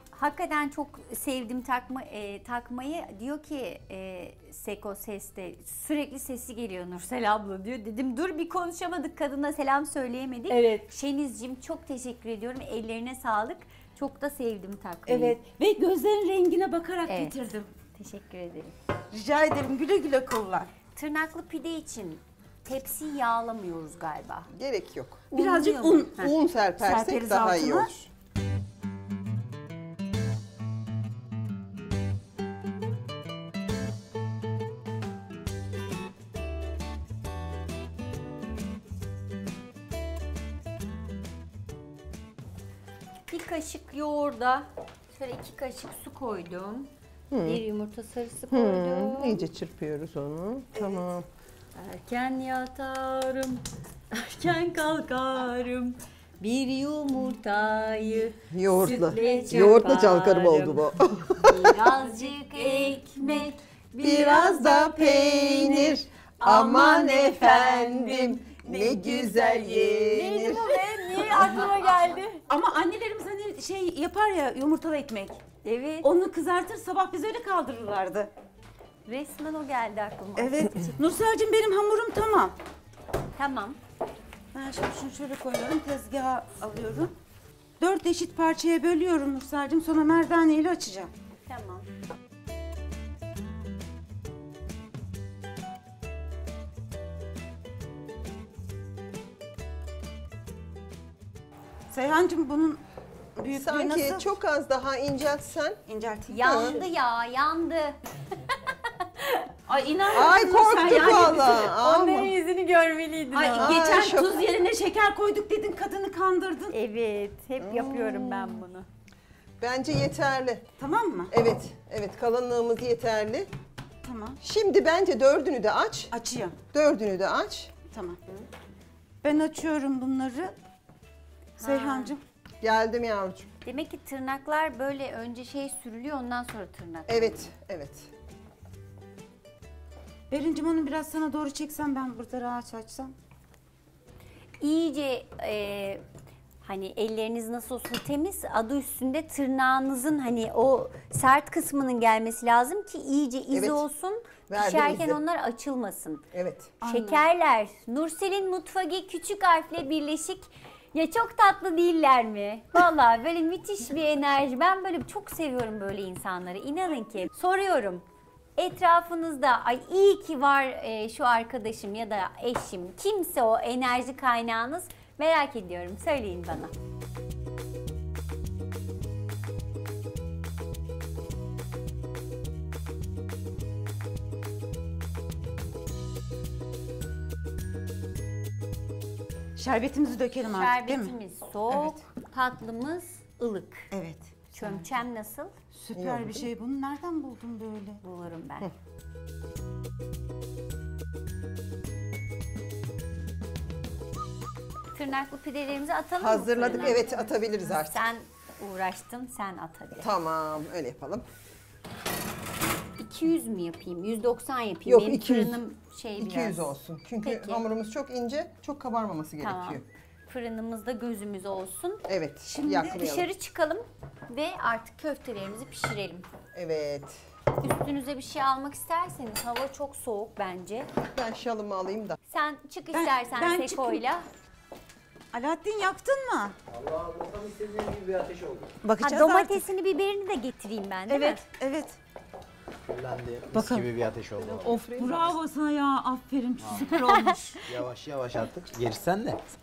Hakikaten çok sevdim takma e, takmayı. Diyor ki e, Seko seste sürekli sesi geliyor Nursel abla diyor. Dedim dur bir konuşamadık kadına selam söyleyemedik. Evet. Şenizcim çok teşekkür ediyorum. Ellerine sağlık. Çok da sevdim takmayı. Evet ve gözlerin rengine bakarak Evet. getirdim. Teşekkür ederim. Rica ederim güle güle kullan. Tırnaklı pide için tepsiyi yağlamıyoruz galiba. Gerek yok. Birazcık un. Un serpersek Serperiz daha iyi altına. olur. Yoğurda şöyle iki kaşık su koydum. Bir yumurta sarısı koydum. Hmm, iyice çırpıyoruz onu. Tamam. Erken yatarım, erken kalkarım. Bir yumurtayı Yoğurtla. sütle Yoğurtla çalkarım çırparım. oldu bu. Birazcık ekmek, Biraz da peynir. Aman efendim ne güzel yenir. Neydi bu be? Niye aklıma geldi? Ama annelerimiz hani şey yapar ya yumurtalı ekmek. Evet, Onu kızartır sabah biz öyle kaldırırlardı. resmen o geldi aklıma. Evet. Nursel'cim benim hamurum tamam. Tamam. Ben şimdi şunu şöyle koyuyorum tezgaha alıyorum. Dört eşit parçaya bölüyorum Nursel'cim sonra merdane ile açacağım. Tamam. Seyhancığım bunun büyüklüğü Sanki nasıl? çok az daha inceltsen. incelteyim. Yandı ya, yandı. Ay inan Ay korktuk yani valla. Onların yüzünü görmeliydin Ay ama. geçen şok. tuz yerine şeker koyduk dedin kadını kandırdın. Evet, hep yapıyorum ben bunu. Bence yeterli. Tamam mı? Evet, evet kalınlığımız yeterli. Tamam. Şimdi bence dördünü de aç. Açıyorum. Dördünü de aç. Tamam. Ben açıyorum bunları. Seyhancığım. Geldim yavrucuğum. Demek ki tırnaklar böyle önce şey sürülüyor ondan sonra tırnak. Evet, evet. Berincim onu biraz sana doğru çeksem ben burada rahat açsam. İyice e, hani elleriniz nasıl olsun temiz adı üstünde tırnağınızın hani o sert kısmının gelmesi lazım ki iyice iz Evet. olsun. Verdim Pişerken izi. onlar açılmasın. Evet. Şekerler, Nursel'in mutfagi küçük harfle birleşik. Ya çok tatlı değiller mi? Vallahi böyle müthiş bir enerji. Ben böyle çok seviyorum böyle insanları. İnanın ki. Soruyorum. Etrafınızda ay iyi ki var e, şu arkadaşım ya da eşim. Kimse o enerji kaynağınız merak ediyorum. Söyleyin bana. Şerbetimizi dökelim artık değil mi? Şerbetimiz soğuk, tatlımız ılık. Evet. Çömçem nasıl? Süper bir şey. Bunu nereden buldun böyle? Bulurum ben. Tırnaklı pidelerimizi atalım mı Hazırladık. Evet, atabiliriz artık. Sen uğraştın, sen at hadi. Tamam, öyle yapalım. 200 mü yapayım, 190 yapayım? Yok, Benim 200. fırınım şey 200 biraz. olsun. Çünkü Peki. hamurumuz çok ince, çok kabarmaması Tamam. gerekiyor. Fırınımızda gözümüz olsun. Evet, Şimdi yakmayalım. dışarı çıkalım ve artık köftelerimizi pişirelim. Evet. Üstünüze bir şey almak isterseniz hava çok soğuk bence. Ben şalımı alayım da. Sen çık istersen ben Seko'yla. Alaaddin yaktın mı? Allah ortam istediğiniz gibi bir ateş oldu. Ha, Bakacağız artık. domatesini biberini de getireyim ben değil Evet, mi? evet. Kullandı. Mis Bakalım. gibi bir ateş oldu. Of bravo sana ya. Aferin. Süper olmuş. Yavaş yavaş artık. Gerisi sende.